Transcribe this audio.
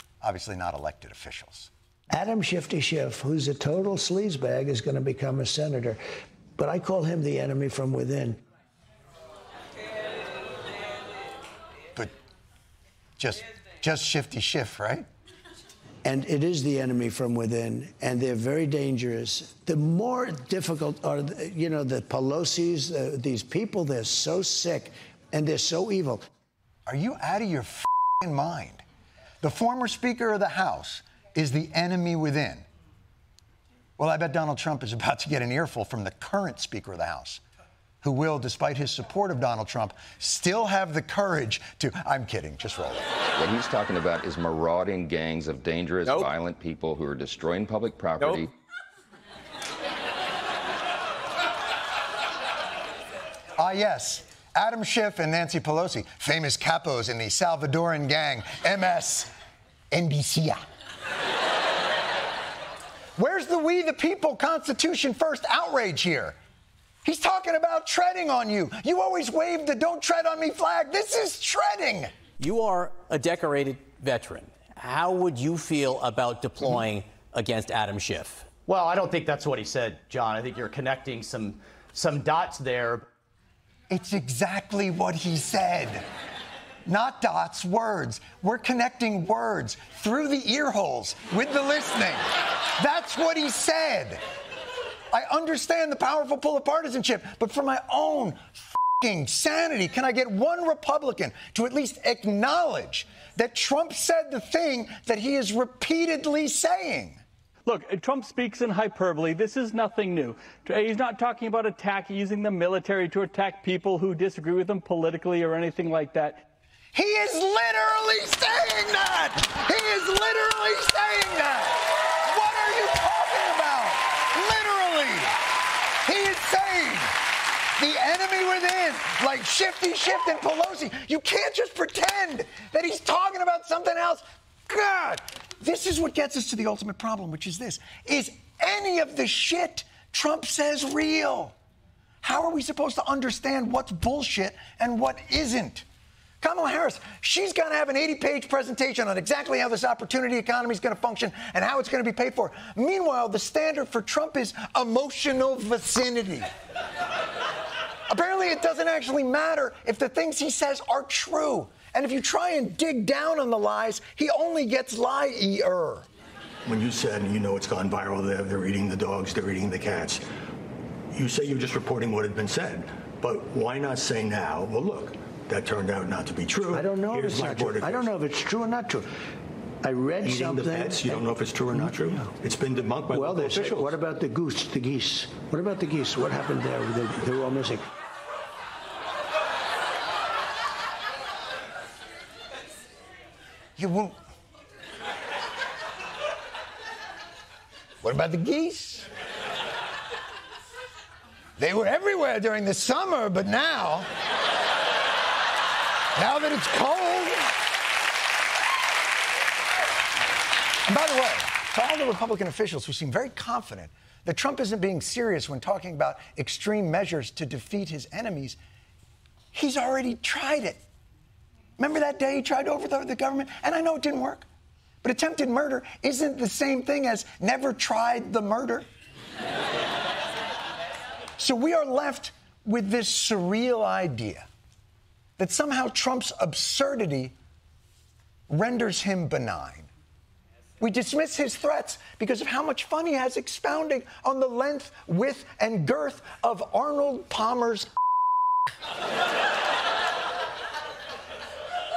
obviously not elected officials. Adam Shifty Schiff, who's a total sleazebag, is going to become a senator. But I call him the enemy from within. But just just shifty Schiff, right? And it is the enemy from within, and they're very dangerous. The more difficult are, you know, the Pelosi's, uh, these people, they're so sick and they're so evil. Are you out of your mind? The former Speaker of the House is the enemy within. Well, I bet Donald Trump is about to get an earful from the current Speaker of the House, who will, despite his support of Donald Trump, still have the courage to. I'm kidding, just roll it. What he's talking about is marauding gangs of dangerous, Nope. violent people who are destroying public property. Nope. Ah, yes. Adam Schiff and Nancy Pelosi, famous capos in the Salvadoran gang, MS NBC. Where's the We the People Constitution First outrage here? He's talking about treading on you. You always wave the don't tread on me flag. This is treading. You are a decorated veteran. How would you feel about deploying against Adam Schiff? Well, I don't think that's what he said, Jon. I think you're connecting some some dots there. It's exactly what he said. Not dots, words. We're connecting words through the ear holes with the listening. That's what he said. I understand the powerful pull of partisanship, but for my own fing sanity, can I get one Republican to at least acknowledge that Trump said the thing that he is repeatedly saying? Look, uh, Trump speaks in hyperbole. This is nothing new. Uh, he's not talking about attack, using the military to attack people who disagree with him politically or anything like that. He is literally saying that. He is literally saying that. What are you talking about? Literally. He is saying the enemy within, like Shifty Schiff and Pelosi. You can't just pretend that he's talking about something else. God, this is what gets us to the ultimate problem, which is this Is any of the shit Trump says real? How are we supposed to understand what's bullshit and what isn't? Kamala Harris, she's going to have an 80 page presentation on exactly how this opportunity economy is going to function and how it's going to be paid for. Meanwhile, the standard for Trump is emotional vicinity. Apparently, it doesn't actually matter if the things he says are true. And if you try and dig down on the lies, he only gets liar. When you said, you know, it's gone viral, they're, they're eating the dogs, they're eating the cats, you say you're just reporting what had been said. But why not say now, well, look, that turned out not to be true. I don't know Here's if it's not true. board I don't know if it's true or not true. I read Eating something. the pets, you don't know if it's true or not true? It's been debunked by well, local they say, what about the goose, the geese? What about the geese? What happened there? They, they were all missing. You won't. What about the geese? They were everywhere during the summer, but now, now that it's cold. And by the way, to all the Republican officials who seem very confident that Trump isn't being serious when talking about extreme measures to defeat his enemies, he's already tried it. Remember that day he tried to overthrow the government? And I know it didn't work. But attempted murder isn't the same thing as never tried the murder. so we are left with this surreal idea that somehow Trump's absurdity renders him benign. We dismiss his threats because of how much fun he has expounding on the length, width, and girth of Arnold Palmer's.